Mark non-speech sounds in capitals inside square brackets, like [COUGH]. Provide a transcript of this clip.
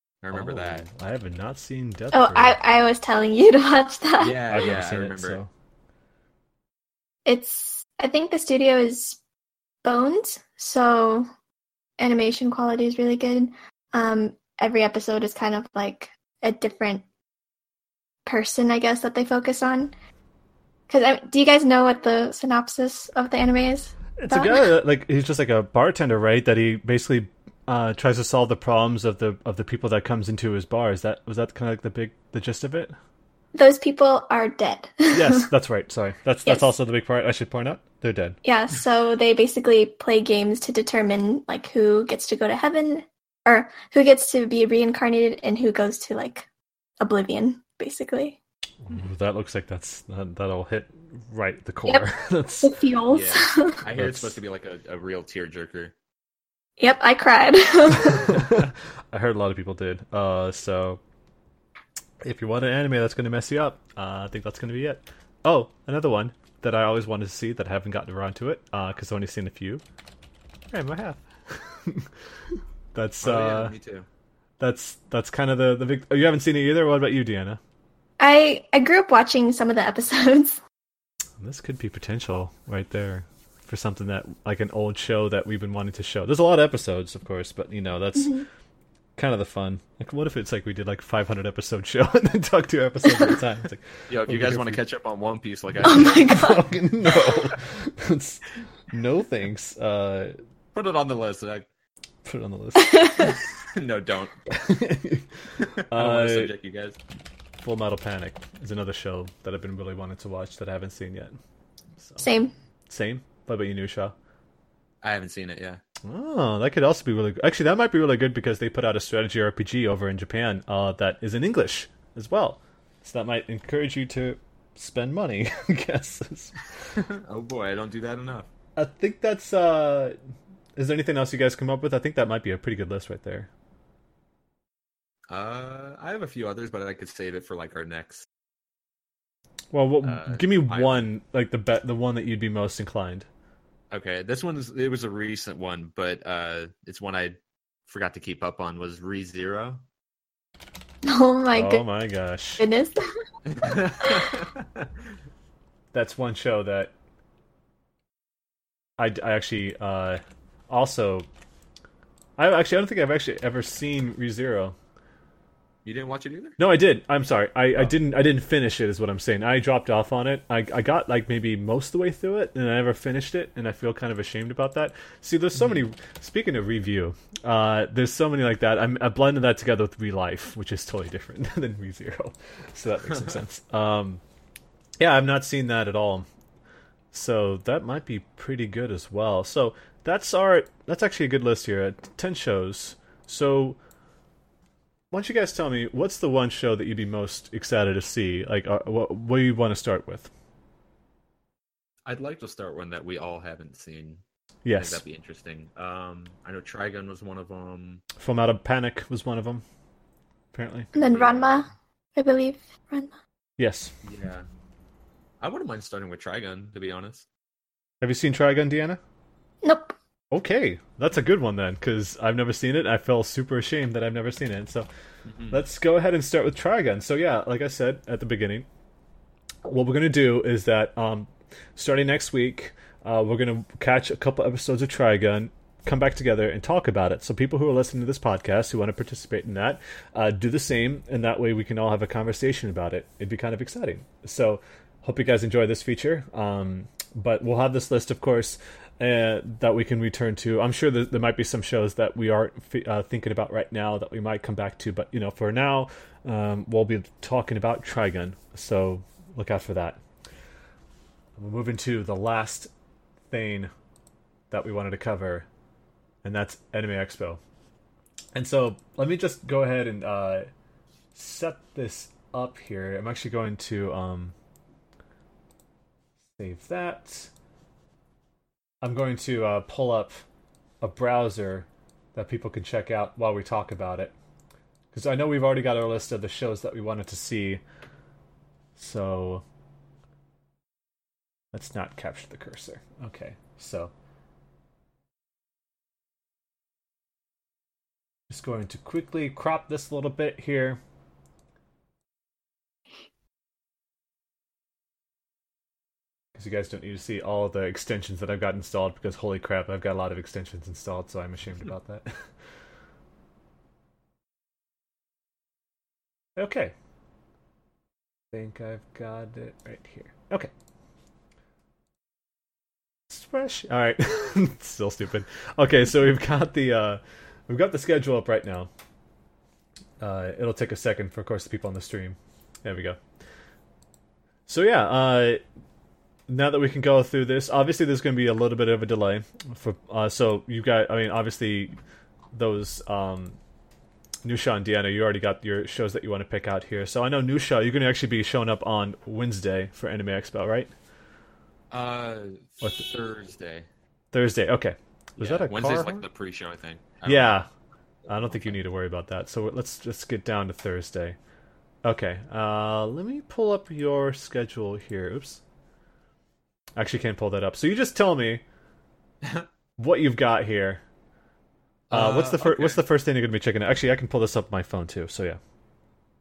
I remember Oh, that. I have not seen Death. Oh, Parade. I, I was telling you [LAUGHS] to watch that. Yeah, I've yeah, never I seen it. remember. So. It's I think the studio is Bones, so animation quality is really good. Um, every episode is kind of like a different person, I guess, that they focus on. Because i do you guys know what the synopsis of the anime is? It's a guy that, [LAUGHS] like he's just like a bartender, right? That he basically uh, tries to solve the problems of the of the people that comes into his bar. Is that was that kind of like the big the gist of it? Those people are dead. [LAUGHS] Yes, that's right. Sorry, that's that's Yes. also the big part. I should point out they're dead. yeah, so they basically play games to determine like who gets to go to heaven or who gets to be reincarnated and who goes to like oblivion, basically. Ooh, that looks like that's that, that'll hit right the core. Yep. [LAUGHS] that's The feels. Yeah. [LAUGHS] I hear That's- it's supposed to be like a, a real tearjerker. yep, I cried. [LAUGHS] I heard a lot of people did. Uh, so if you want an anime that's going to mess you up, uh, I think that's going to be it. Oh, another one that I always wanted to see that I haven't gotten around to it because I've only seen a few. Hey, I have. that's Oh, uh, yeah, me too. that's that's kind of the the big. Oh, you haven't seen it either. What about you, Deanna? I I grew up watching some of the episodes. [LAUGHS] This could be potential right there for something that like an old show that we've been wanting to show. There's a lot of episodes, of course, but you know that's kind of the fun. Like, what if it's like we did like 500 episode [LAUGHS] show and then talk two episodes at a time? It's like, [LAUGHS] Yo, if you guys want to catch up on One Piece, like I Oh my god. fucking no, It's- no thanks. Uh, put it on the list. Like, put it on the list. no, don't. I don't want Uh, to subject you guys. Full Metal Panic is another show that I've been really wanting to watch that I haven't seen yet. So, Same. same. What about you, Nushaw? I haven't seen it. Yeah. Oh, that could also be really good. Actually, that might be really good because they put out a strategy RPG over in Japan uh, that is in English as well. So that might encourage you to spend money, [LAUGHS] I guess. [LAUGHS] oh boy, I don't do that enough. I think that's. Uh, is there anything else you guys come up with? I think that might be a pretty good list right there. Uh, I have a few others, but I could save it for like our next. Well, what, Uh, give me I- one, like the bet, the one that you'd be most inclined. Okay, this one's it was a recent one, but uh, it's one I forgot to keep up on. Was Re Zero. [LAUGHS] Oh my gosh. oh good- my gosh, goodness. [LAUGHS] that's one show that I, I actually uh, also. I actually I don't think I've actually ever seen ReZero. You didn't watch it either. No, I did. I'm sorry. I, I Oh. didn't. I didn't finish it. Is what I'm saying. I dropped off on it. I, I got like maybe most of the way through it, and I never finished it, and I feel kind of ashamed about that. See, there's so many. Speaking of review, uh, there's so many like that. I'm, I blended that together with Re Life, which is totally different [LAUGHS] than Re Zero, so that makes some [LAUGHS] sense. Um, yeah, I've not seen that at all. So that might be pretty good as well. So that's our. That's actually a good list here. uh, Ten shows. So why don't you guys tell me what's the one show that you'd be most excited to see? Like, uh, what what do you want to start with? I'd like to start one that we all haven't seen. I think Yes, that'd be interesting. Um, I know Trigun was one of them. Full Metal Panic was one of them. Apparently, And then Ranma, I believe. Ranma. yes. Yeah, I wouldn't mind starting with Trigun, to be honest. Have you seen Trigun, Deanna? Nope. Okay, that's a good one then, because I've never seen it. I feel super ashamed that I've never seen it. So Mhm. let's go ahead and start with Trigun. So yeah, like I said at the beginning, what we're gonna do is that um, starting next week, uh, we're gonna catch a couple episodes of Trigun, come back together and talk about it. So people who are listening to this podcast who want to participate in that, uh, do the same, and that way we can all have a conversation about it. It'd be kind of exciting. So hope you guys enjoy this feature. Um, but we'll have this list, of course. Uh, that we can return to. I'm sure there might be some shows that we aren't uh, thinking about right now that we might come back to, but you know, for now, um, we'll be talking about Trigun. So look out for that. We're moving to the last thing that we wanted to cover, and that's Anime Expo. And so let me just go ahead and uh, set this up here. I'm actually going to um, save that. I'm going to uh, pull up a browser that people can check out while we talk about it. Because I know we've already got our list of the shows that we wanted to see. So let's not capture the cursor. Okay, so Just going to quickly crop this a little bit here. Because you guys don't need to see all the extensions that I've got installed because holy crap, I've got a lot of extensions installed, so I'm ashamed about that. [LAUGHS] okay. I think I've got it right here. Okay. Fresh. All right. [LAUGHS] Still stupid. Okay, so we've got the uh we've got the schedule up right now. Uh it'll take a second for of course the people on the stream. There we go. So yeah, uh now that we can go through this, obviously there's going to be a little bit of a delay for uh so you got I mean obviously those um Nushaw and Deanna, you already got your shows that you want to pick out here. So I know Nushaw, you're going to actually be showing up on Wednesday for Anime Expo, right? Uh, the- Thursday. Thursday. Okay. Was Yeah, that a Wednesday's car? like the pre-show, I think. I yeah. I don't think you need to worry about that. So let's just get down to Thursday. Okay. Uh, let me pull up your schedule here. Oops. Actually, can't pull that up. So you just tell me [LAUGHS] what you've got here. Uh, what's the Uh, fir- okay. What's the first thing you're gonna be checking out? Actually, I can pull this up on my phone too. So yeah.